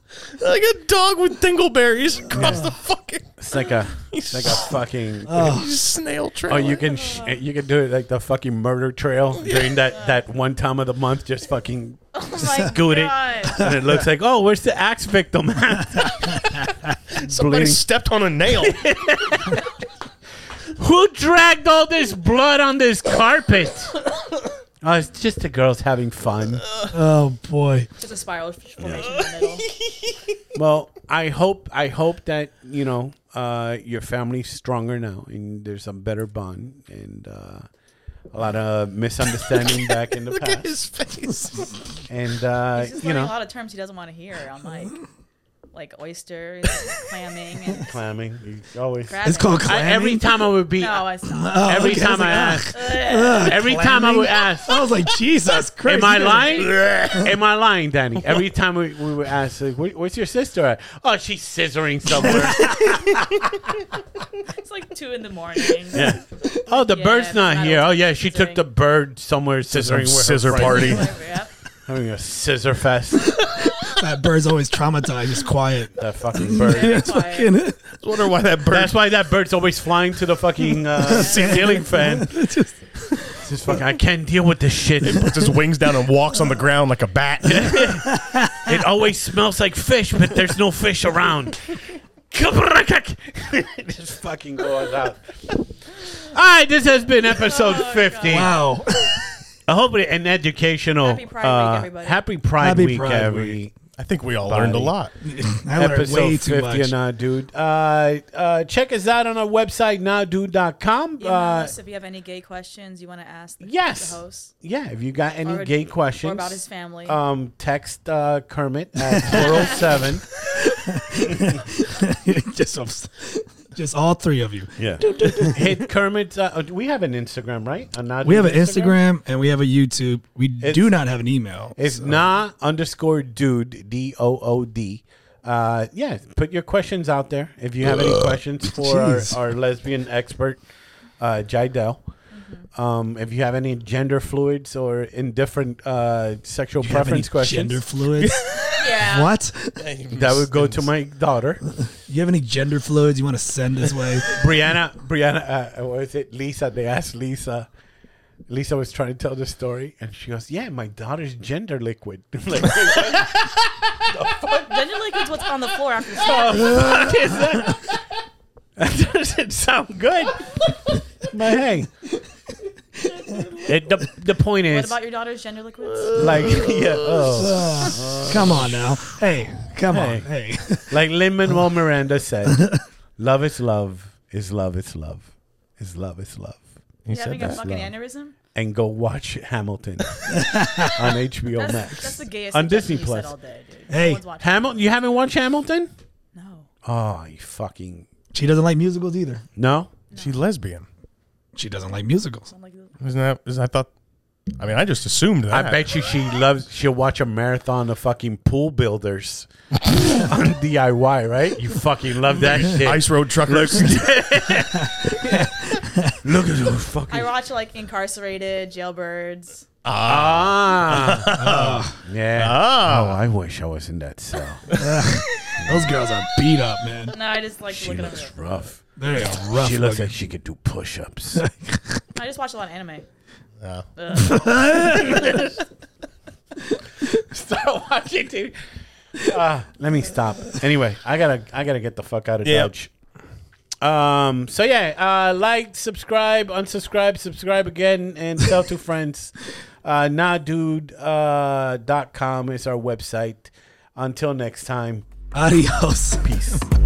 like a dog with dingleberries across the fucking It's like a it's like a fucking. snail trail. Oh, you can sh- you can do it like the fucking murder trail during that, that one time of the month. Just fucking Oh my Scoot it. God. and it looks like oh, where's the axe victim? Somebody bleeding. stepped on a nail. Who dragged all this blood on this carpet? oh, it's just the girls having fun. oh boy. Just a spiral formation in the middle. Well, I hope I hope that you know uh, your family's stronger now and there's a better bond and uh, a lot of misunderstanding back in the Look at past. his face. And uh, He's just you learning a know, lot of terms he doesn't want to hear on like like oysters, clamming, and clamming. You always. grabbing. It's called I, clamming. every time I would be. No, I saw. Oh, every okay. time I was ask. like, every time I would ask. ah. I was like, Jesus Christ. Am I you guys- lying? Am I lying, Danny? Every time we, we were asked, like, "Where- "Where's your sister?" at?" Oh, she's scissoring somewhere. It's like two in the morning. Yeah. Oh, the Yeah, bird's not I here. don't- Oh, yeah, she took the bird somewhere scissoring. with her scissor friends. party. Whatever, yep. Having a scissor fest. That bird's always traumatized. It's quiet. that fucking bird. It's fucking. I wonder why that bird. That's why that bird's always flying to the fucking uh, ceiling fan. It's just- It's just fucking, I can't deal with this shit. puts his wings down and walks on the ground like a bat. It always smells like fish, but there's no fish around. just fucking goes out. All right, this has been episode Oh, 50. wow. I hope it an educational. Happy Pride Week, uh, everybody. Happy Pride Happy Week, Pride every, Week. I think we all Body. learned a lot. I learned way Episode too 50 much. and Nah Dude. Uh, uh, check us out on our website, nahdude.com. Email Uh, us if you have any gay questions you want to ask the, Yes. the host. yeah, if you got any Or- gay or questions. Or about his family. um, text uh, Kermit at 407. just, obs- just all three of you. Yeah. Hit Kermit. Uh, oh, we have an Instagram, right? A Nah We have Dude an Instagram and we have a YouTube. We do not have an email. It's nah underscore dude d o o d. Uh, yeah, put your questions out there if you have any questions for our, Jeez. our lesbian expert, uh, Jidel. Mm-hmm. Um, if you have any gender fluids or indifferent uh, sexual Have any preference questions, Gender fluids? yeah. what? that would go to my daughter, You have any gender fluids you want to send this way? Brianna. Brianna, uh, what is it? Lisa. They asked Lisa. Lisa was trying to tell the story, and she goes, "Yeah, my daughter's gender liquid." like, Gender liquid's what's on the floor after sex. That doesn't sound good. but hey, It- the, the point What is, about your daughter's gender liquids? like, yeah, oh. Uh, come on now. Hey, come on. Hey. like Lin Manuel Miranda said, "Love is love, is love is love, is love is love." You having a that. fucking Love. aneurysm? And go watch Hamilton on HBO That's, Max. that's the gayest on suggestion Disney you said Plus. all day, dude. Hey. No one's watching. Hamilton, you haven't watched Hamilton? No. Oh, you fucking She doesn't like musicals either. no. She's lesbian. She doesn't like musicals. I'm like, you Isn't that? Isn't, I thought. I mean, I just assumed that. I bet you she loves. She'll watch a marathon of fucking pool builders on DIY, right? You fucking love that shit. Ice road truckers. Look at those fucking. I watch like Incarcerated, Jailbirds. Ah. yeah. Oh, I wish I was in that cell. Those girls are beat up, man. No, I just like to She look at them. looks rough. They are rough. She looks looking. like she could do push-ups. I just watch a lot of anime. Start watching TV. Ah, let me stop. Anyway, I gotta, I gotta get the fuck out of Yep. Dodge. Um. So yeah, uh, like, subscribe, unsubscribe, subscribe again, and tell two friends. Uh, nahdude, uh, dot com is our website. Until next time. Adios. Peace.